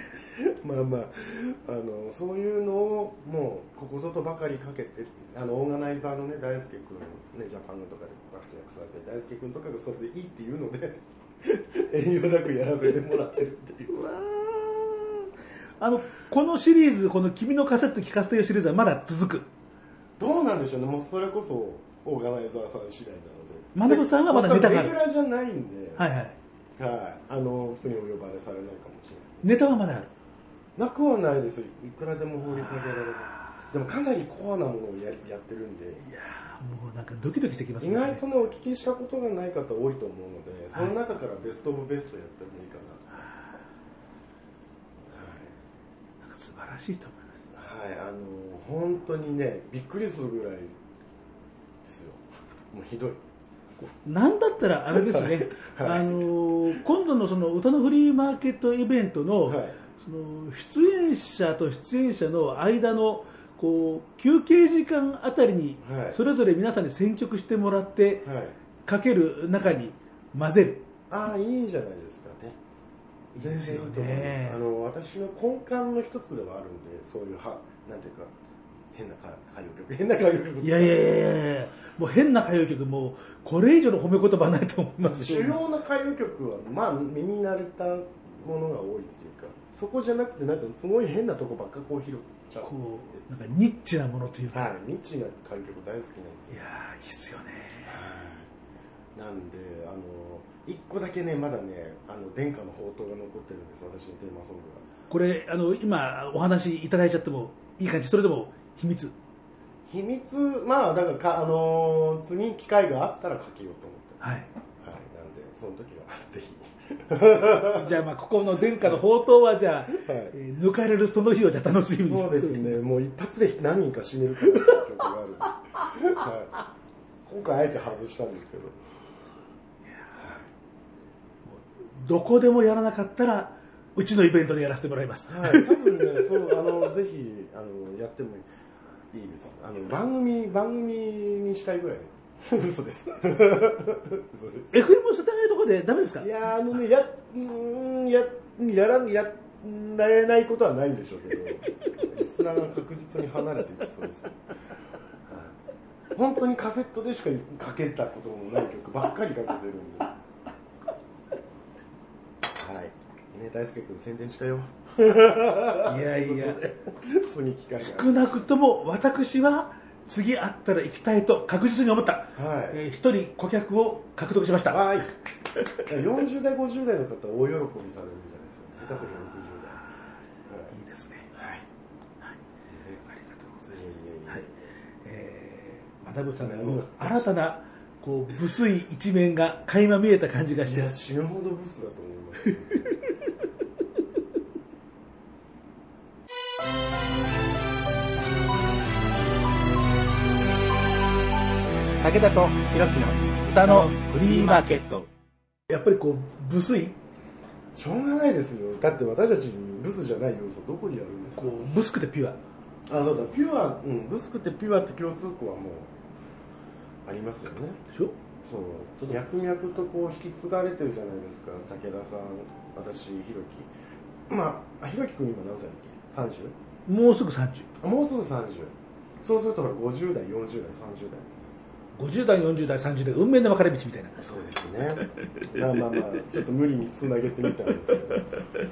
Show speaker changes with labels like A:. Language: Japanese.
A: まあまああのそういうのをもうここぞとばかりかけてあのオーガナイザーのね大輔君ねジャパンとかで活躍されて大輔君とかがそれでいいっていうので 遠慮なくやらせてもらってるっていう
B: あの、このシリーズ、この君のカセット聞かせてよシリーズはまだ続く。
A: どうなんでしょうねもうそれこそオーガナイザーさん次第な
B: ま
A: の
B: な
A: で
B: ぶさんはまだネタがある
A: レギュラーじゃないんで、
B: はいはい。
A: はいあの別にお呼ばれされないかもしれない
B: ネタはまだある。
A: なくはないですよいくらでも放り下げられますでもかなりコアなものをやりやってるんで
B: いやーもうなんかドキドキしてきます
A: 意
B: ね。
A: 外とねお聞きしたことがない方多いと思うのでその中からベスト・オブ・ベストやってもいいか
B: なんか素晴らしいと思います。
A: なはい、はい、あの本当にねびっくりするぐらいですよもうひどい
B: なんだったらあれですね、
A: はい
B: あのー今度のその歌のフリーマーケットイベントの、
A: はい
B: その出演者と出演者の間のこう休憩時間あたりに、
A: はい
B: それぞれ皆さんに選曲してもらって、
A: はい
B: かける中に混ぜる。
A: ああいいじゃないですかね
B: いい
A: 全
B: です
A: 然いい
B: よね
A: と思いますあの私の根幹の一つではあるんでそういうはなんていうか変な歌歌謡曲変な歌謡曲
B: いやいやいやいやいやもう変な歌謡曲、もうこれ以上の褒め言葉はないと思いますし
A: 主要な歌謡曲はまあ身に慣れたものが多いっていうかそこじゃなくてなんかすごい変なとこばっかこう拾っちゃう
B: こう、なんかニッチなものというか、
A: はいニッチな歌謡曲大好きなんです
B: い、
A: よ
B: やーいいっすよね。
A: なんであの一個だけねまだねあの殿下の宝刀が残ってるんです私のテーマソングが
B: これ、あの、今お話いただいちゃってもいい感じ、それでも秘密。
A: 秘密まあだからかあの次機会があったらかけようと思って
B: はい。
A: はいなんでその時は ぜひ
B: じゃあ、まあ、ここの殿下の宝刀は、じゃあ、
A: はい
B: えー抜かれるその日をじゃあ楽しみにして
A: そうですね、もう一発で何人か死ねるから曲があるんで、 はい、今回あえて外したんですけど、
B: どこでもやらなかったら、うちのイベントでやらせてもらいます。
A: はい、多分ね、そうあのぜひあのやってもいいです。あの番組番組にしたいぐらい。 嘘です。嘘です。
B: FM 世田谷とかでダメですか
A: いやーあのねやうーんややらんやなれないことはないんでしょうけど、リスナーが確実に離れていきそうですよ。はい本当にカセットでしかかけたことのない曲ばっかりかけてるんで。はい。ね大輔君宣伝したよ。
B: いやいや、
A: 次機会があ
B: 少なくとも私は、次会ったら行きたいと確実に思った。
A: はい
B: えー一人顧客を獲得しました。
A: わーい40代50代の方大喜びされるんじゃないですか下手すると60代はい
B: いですね。
A: はい
B: ありがとうございます。
A: いえいえいえ
B: はいえー、マダブさん
A: う
B: の
A: ん
B: 新たな、こう、無粋一面が垣間見えた感じがし
A: い
B: て
A: や、死ぬほどブスだと思いますよ
C: 武田とひろきの
B: 歌のフリーマーケット。やっぱりこう、無粋
A: しょうがないですよだって私たちにブスじゃない要素どこにあるんですか
B: こう、ブスクでピュア。
A: あそうだピュア、うん、ブスくてピュアって共通項はもうありますよね
B: でしょ
A: そう脈々とこう引き継がれてるじゃないですか武田さん私ひろきまああひろき君今何歳だっけ 30?
B: もうすぐ30。
A: もうすぐ30そうするとほら50代40代30代
B: 50代、40代、30代、運命の分かれ道みたいな。
A: そうですねまあまあまあちょっと無理につなげてみたんですけどね